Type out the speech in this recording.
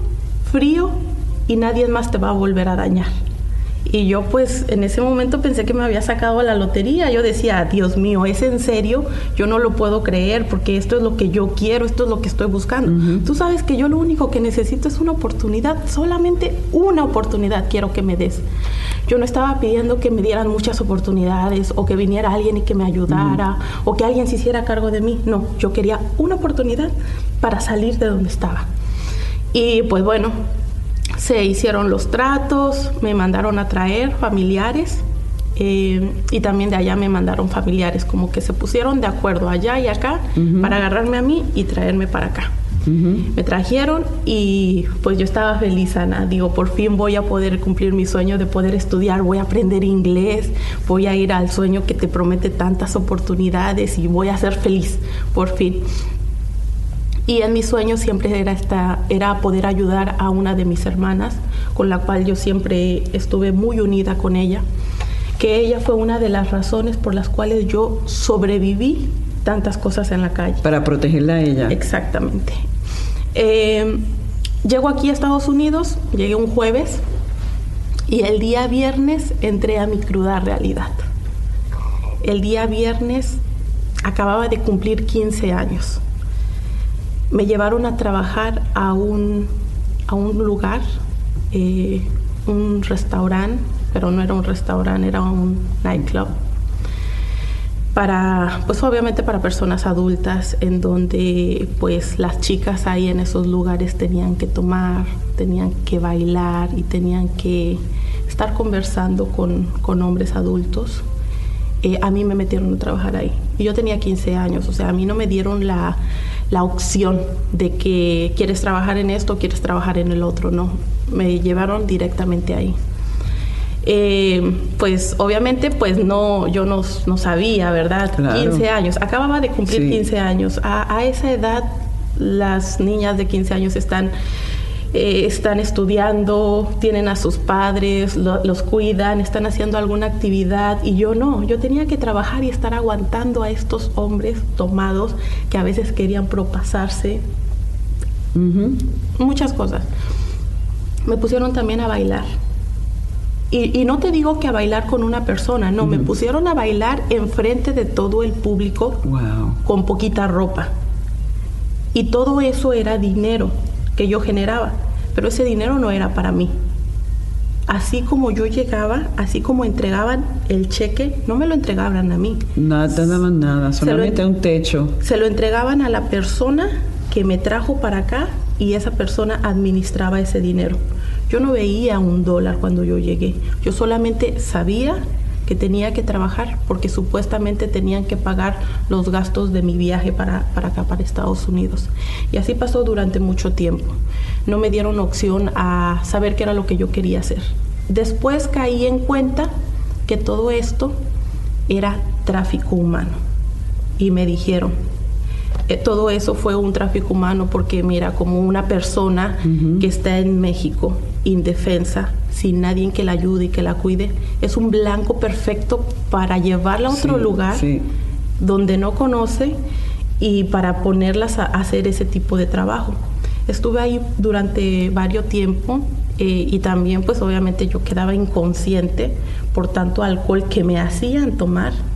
frío y nadie más te va a volver a dañar. Y yo pues en ese momento pensé que me había sacado la lotería. Yo decía, Dios mío, ¿es en serio? Yo no lo puedo creer porque esto es lo que yo quiero, esto es lo que estoy buscando. Tú sabes que yo lo único que necesito es una oportunidad, solamente una oportunidad quiero que me des. Yo no estaba pidiendo que me dieran muchas oportunidades o que viniera alguien y que me ayudara o que alguien se hiciera cargo de mí. No, yo quería una oportunidad para salir de donde estaba. Y pues bueno, se hicieron los tratos, me mandaron a traer familiares eh, y también de allá me mandaron familiares, como que se pusieron de acuerdo allá y acá para agarrarme a mí y traerme para acá. Me trajeron y pues yo estaba feliz, Ana. Digo, por fin voy a poder cumplir mi sueño de poder estudiar, voy a aprender inglés, voy a ir al sueño que te promete tantas oportunidades y voy a ser feliz, por fin. Y en mi sueño siempre era, esta, era poder ayudar a una de mis hermanas, con la cual yo siempre estuve muy unida con ella, que ella fue una de las razones por las cuales yo sobreviví tantas cosas en la calle. Para protegerla a ella. Exactamente. Eh, llego aquí a Estados Unidos, llegué un jueves y el día viernes entré a mi cruda realidad. El día viernes acababa de cumplir 15 años me llevaron a trabajar a un, a un lugar, eh, un restaurante, pero no era un restaurante, era un nightclub. Para, pues obviamente para personas adultas, en donde pues las chicas ahí en esos lugares tenían que tomar, tenían que bailar y tenían que estar conversando con, con hombres adultos. Eh, a mí me metieron a trabajar ahí. Yo tenía 15 años, o sea, a mí no me dieron la, la opción de que quieres trabajar en esto, quieres trabajar en el otro, no, me llevaron directamente ahí. Eh, pues obviamente pues no, yo no, no sabía, ¿verdad? 15 años, acababa de cumplir 15 años. A, a, esa edad las niñas de 15 años están eh, están estudiando, tienen a sus padres, los cuidan, están haciendo alguna actividad y yo no, yo tenía que trabajar y estar aguantando a estos hombres tomados que a veces querían propasarse. Muchas cosas. Me pusieron también a bailar. Y, no te digo que a bailar con una persona, no, me pusieron a bailar enfrente de todo el público con poquita ropa. Y todo eso era dinero que yo generaba, pero ese dinero no era para mí. Así como yo llegaba, así como entregaban el cheque, no me lo entregaban a mí. Nada, nada, nada, solamente un techo. Se lo entregaban a la persona que me trajo para acá y esa persona administraba ese dinero. Yo no veía un dólar cuando yo llegué, yo solamente sabía que tenía que trabajar porque supuestamente tenían que pagar los gastos de mi viaje para, para acá, para Estados Unidos. Y así pasó durante mucho tiempo. No me dieron opción a saber qué era lo que yo quería hacer. Después caí en cuenta que todo esto era tráfico humano. Y me dijeron, eh, todo eso fue un tráfico humano porque mira, como una persona que está en México indefensa, sin nadie que la ayude y que la cuide, es un blanco perfecto para llevarla a otro lugar donde no conoce y para ponerlas a hacer ese tipo de trabajo. Estuve ahí durante varios tiempos eh, y también pues obviamente yo quedaba inconsciente por tanto alcohol que me hacían tomar